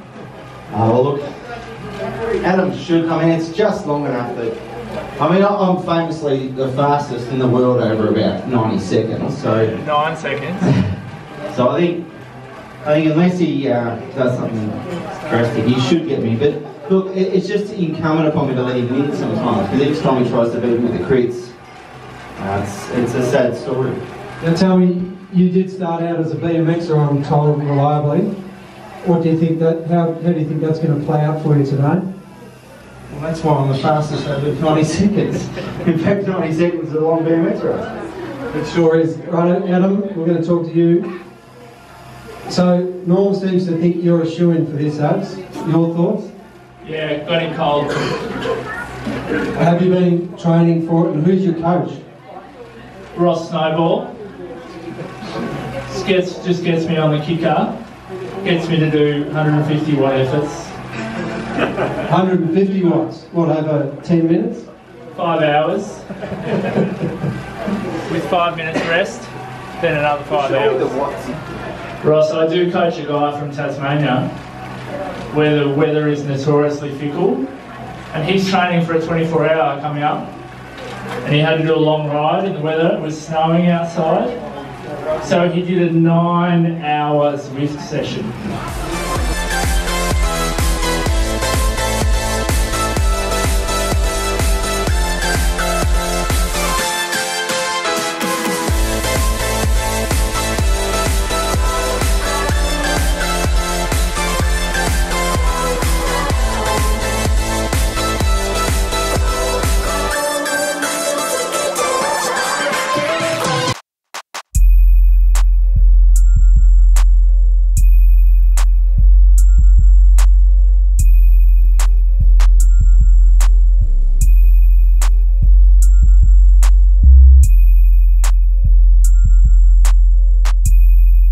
Oh, well, look, Adam should. I mean, it's just long enough that. I mean, I- I'm famously the fastest in the world over about 90 seconds. So, Nine seconds. so I think, I think unless he uh, does something drastic, he should get me. But look, it's just incumbent upon me to let him win sometimes. Because each time he tries to beat me with the crits, uh, it's, it's a sad story. Now tell me, you did start out as a BMXer, I'm told reliably. What do you think that, how, how do you think that's going to play out for you today? Well, that's why I'm the fastest over 90 seconds. In fact, 90 seconds is a long BMX race. It sure is. Right, Adam, we're going to talk to you. So, Norm seems to think you're a shoe in for this, Abs. Your thoughts? Yeah, got him cold. Have you been training for it, and who's your coach? Ross Snowball. Just gets, just gets me on the Kickr. Gets me to do 150 watt efforts. 150 watts. What, over 10 minutes? Five hours. With five minutes rest. Then another five hours. Ross, I do coach a guy from Tasmania where the weather is notoriously fickle and he's training for a 24 hour coming up. And he had to do a long ride in the weather, it was snowing outside. So he did a nine hour Zwift session.